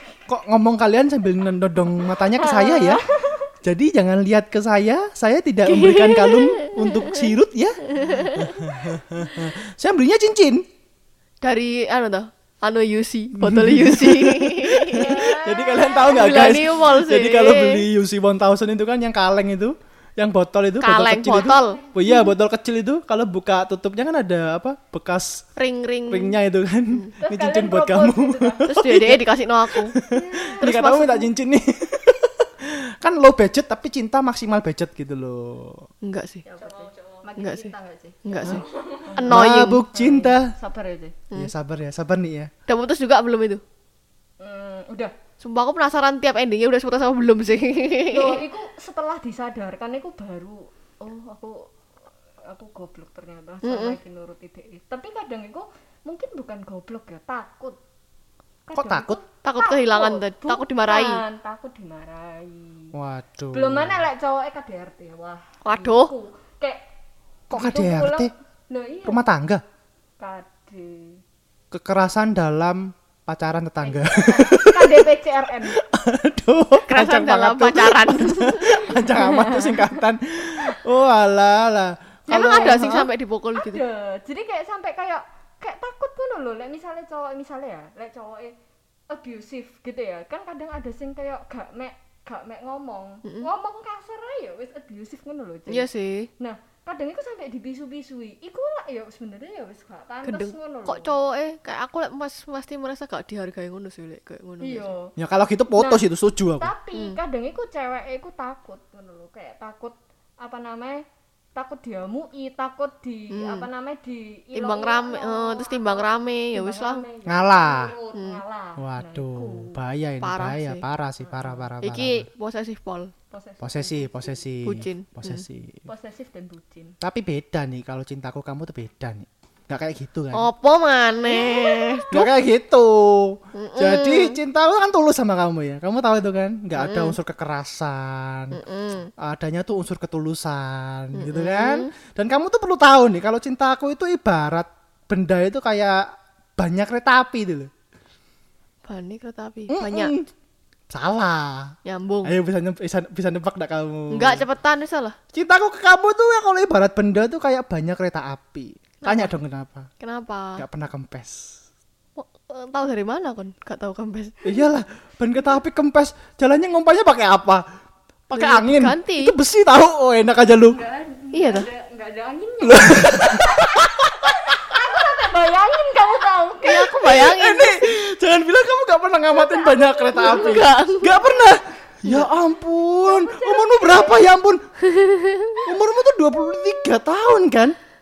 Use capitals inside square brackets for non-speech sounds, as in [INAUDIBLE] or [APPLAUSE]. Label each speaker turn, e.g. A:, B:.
A: Kok ngomong kalian sambil nodong matanya ke saya ya? [LAUGHS] Jadi jangan lihat ke saya, saya tidak memberikan kalung untuk sirut ya. saya belinya cincin.
B: Dari anu toh, anu UC, [LAUGHS] botol UC.
A: Jadi kalian tahu nggak guys? Jadi kalau beli UC 1000 itu kan yang kaleng itu, yang botol itu,
B: Kaleng,
A: botol kecil
B: botol.
A: itu. Oh iya, botol kecil itu kalau buka tutupnya kan ada apa? Bekas
B: Ring-ring.
A: ringnya itu kan. [LAUGHS] Ini cincin buat kamu.
C: gitu kan.
B: Terus dia dia dikasih no aku. [LAUGHS]
A: Terus kamu minta cincin nih. kan low budget tapi cinta maksimal budget gitu loh.
B: Enggak sih.
C: Makin
B: Enggak sih.
C: cinta enggak sih
B: Enggak sih. [LAUGHS] Annoying.
A: Mabuk cinta.
C: sabar ya sih
A: Ya sabar ya, sabar nih ya.
B: Udah putus juga belum itu?
C: hmm, udah
B: Sumpah aku penasaran tiap endingnya udah putus sama belum sih.
C: Loh, [LAUGHS] iku setelah disadarkan iku baru oh aku aku goblok ternyata sama iki nurut ide. Tapi kadang iku mungkin bukan goblok ya, takut.
A: Kok
C: Kadang
A: takut?
C: iku
B: Takut kehilangan tadi, takut dimarahi.
C: Bukan, takut dimarahi.
A: Waduh.
C: Belum mana lek cowoknya KDRT. Wah.
B: Waduh.
C: iku. Kayak
A: Kok KDRT?
C: pulang- Loh iya.
A: Rumah tangga.
C: KD.
A: Kekerasan dalam pacaran tetangga. [LAUGHS]
C: KDPCRN.
A: Aduh,
B: Kerasan
A: panjang
B: dalam
A: tuh.
B: pacaran. [LAUGHS]
A: panjang amat tuh singkatan. Oh alah alah.
B: Emang ada sih sampai dipukul gitu.
C: Ada. Jadi kayak sampai kayak kayak takut ngono loh. Lek misalnya cowok misalnya ya, lek cowoknya abusive gitu ya. Kan kadang ada sing kayak gak mek gak mek ngomong. Ngomong kasar aja ya wis abusive ngono loh.
B: Iya sih.
C: Nah, kadang itu sampai dibisu-bisui. Iku lah ya sebenarnya ya wis gak pantes
B: Gendeng.
C: ngono.
B: Kok cowok eh kayak aku lek mas pasti merasa gak dihargai ngono sih lek kayak ngono.
C: Iya.
A: Ya kalau gitu putus
C: Nah,
A: itu setuju aku.
C: Tapi kadang itu cewek iku takut ngono loh. Kayak takut apa namanya? Takut diamui, takut di apa namanya di
B: Timbang rame, eh, terus timbang rame ya wis lah.
A: Ngalah.
C: ngalah.
A: Waduh, bahaya ini,
B: Parah
A: bahaya,
B: sih.
A: parah sih, parah, parah, parah.
B: Iki posesif pol.
C: posesif,
A: Posesi, posesi.
B: Bucin.
A: Posesi.
C: posesif dan bucin.
A: Tapi beda nih kalau cintaku kamu tuh beda nih. Gak kayak gitu kan?
B: Opo maneh?
A: Gak kayak gitu. Jadi cintaku kan tulus sama kamu ya. Kamu tahu itu kan? Gak ada unsur kekerasan.
B: Mm.
A: Adanya tuh unsur ketulusan, gitu kan? Dan kamu tuh perlu tahu nih kalau cintaku itu ibarat benda itu kayak banyak kereta api itu loh.
B: Bani kereta api.
A: Mm-mm.
B: Banyak
A: Salah.
B: nyambung.
A: Ayo bisa bisa, bisa nebak gak kamu?
B: Enggak cepetan wis lah.
A: Cintaku ke kamu tuh ya kalau ibarat benda tuh kayak banyak kereta api. Tanya dong kenapa?
B: Kenapa?
A: Gak pernah kempes.
B: Eh, tahu dari mana kon? Gak tahu kempes.
A: Iyalah, ban kereta api kempes. Jalannya ngompanya pakai apa? Pakai
B: Ya,
A: angin.
B: ganti.
A: Itu besi tahu. Oh, enak aja lu.
B: Iya dah.
C: Ada enggak ada anginnya. aku sampai bayangin kamu tahu.
B: Iya aku bayangin.
A: Ini jangan bilang kamu gak pernah ngamatin banyak kereta api.
B: Enggak.
A: Gak pernah. Ya ampun, umurmu berapa ya ampun? Umurmu tuh 23 tahun kan?